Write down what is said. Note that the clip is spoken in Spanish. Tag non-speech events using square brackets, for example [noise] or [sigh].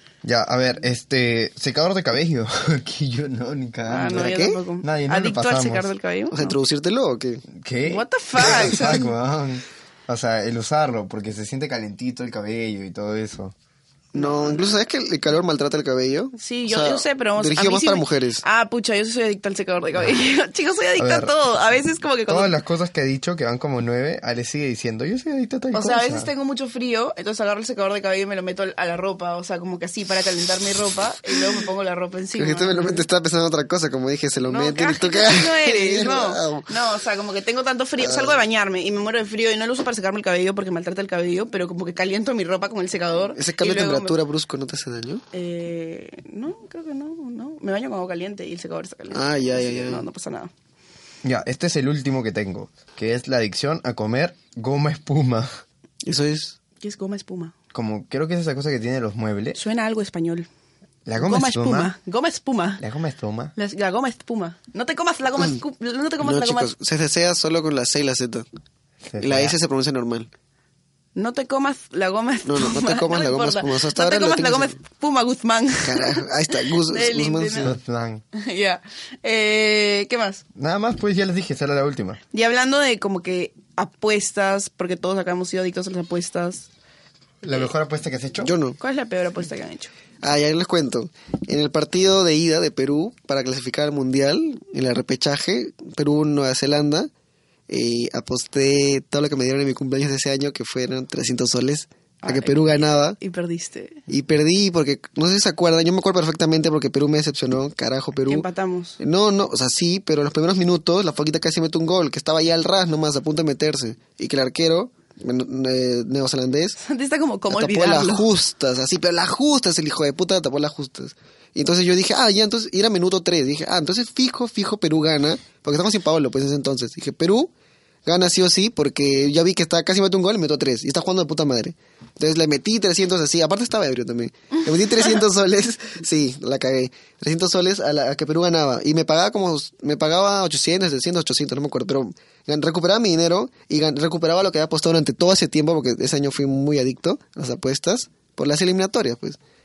Ya, a ver, este, secador de cabello, [laughs] que yo no, ni Ah, cagando. no, yo qué? tampoco. Nadie, no lo ¿Adicto al pasamos. secar del cabello? O sea, No. introducírtelo o qué? ¿Qué? What the [laughs] fuck? What the fuck, weón? O sea, el usarlo, porque se siente calentito el cabello y todo eso. No, incluso sabes que el calor maltrata el cabello. Sí, O yo, sea, yo sé, pero vamos Dirigido mí más sí para me- mujeres. Ah, pucha, yo sí soy adicta al secador de [laughs] cabello. [laughs] Chicos, soy adicta a, ver. todo. A veces como que [laughs] cuando... Todas las cosas que he dicho, que van como nueve, Ale sigue diciendo, yo soy adicta a tal O cosa. sea, a veces tengo mucho frío, entonces agarro el secador de cabello y me lo meto al- a la ropa, o sea, como que así para calentar mi ropa y luego me pongo la ropa encima. Creo que tú me lo metes, estaba este pensando en otra cosa, como dije, se lo No, meten y caja, tú que qué- así no [laughs] eres, no. Wow. No, o sea, como que tengo tanto frío, salgo de bañarme y me muero de frío y no lo uso para secarme el cabello porque maltrata el cabello, pero como que caliento mi ropa con el secador. Ese y cambio de luego me- temperatura brusco no te hace daño. Eh, no, creo que no, no. Me baño con agua caliente y el secador está caliente. Ah, ya, Así ya, que ya. No, no pasa nada. Ya, este es el último que tengo, que es la adicción a comer goma espuma. Eso es. ¿Qué es goma espuma? Como creo que es esa cosa que tiene los muebles. Suena algo español. La goma, espuma. Goma espuma. La goma espuma. La, la goma espuma. No te comas la goma escu- No te comas Mm. la no, goma chicos, se desea solo con la C y la Z. Y la S se pronuncia normal. No te comas la goma espuma. No, no, no te comas la goma importa. espuma. O sea, hasta no te ahora lo comas la tienes goma en- espuma, Guzmán. Carajo, ahí está, Gus- [laughs] Del Guzmán, internet. Los plan. Ya. Eh, ¿Qué más? Nada más, pues ya les dije, será la última. Y hablando de como que apuestas, porque todos acá hemos sido adictos a las apuestas. La mejor apuesta que has hecho. Yo no. ¿Cuál es la peor apuesta que han hecho? Ah, ya les cuento. En el partido de ida de Perú para clasificar al Mundial, en el repechaje, Perú-Nueva Zelanda, eh, aposté todo lo que me dieron en mi cumpleaños de ese año, que fueron 300 soles. a que Perú ganaba. Y perdiste. Y perdí porque, no sé si se acuerdan, yo me acuerdo perfectamente porque Perú me decepcionó, carajo Perú. Empatamos. No, no, o sea, sí, pero en los primeros minutos la foquita casi mete un gol, que estaba ya al ras nomás, a punto de meterse. Y que el arquero, men- eh, neozelandés, Está como, como la tapó las olvidarlo. justas, así, pero las justas, el hijo de puta la tapó las justas. Y entonces yo dije, ah, ya, entonces, y era minuto 3, dije, ah, entonces fijo, fijo, Perú gana, porque estamos sin Paolo, pues en ese entonces. Dije, Perú gana sí o sí, porque ya vi que está casi mete un gol, y meto 3, y está jugando de puta madre. Entonces le metí 300 así, aparte estaba ebrio también. Le [laughs] metí 300 soles, sí, la cagué. 300 soles a, la, a que Perú ganaba, y me pagaba como, me pagaba 800, 700, 800, no me acuerdo, pero gan- recuperaba mi dinero y gan- recuperaba lo que había apostado durante todo ese tiempo, porque ese año fui muy adicto a las apuestas, por las eliminatorias, pues.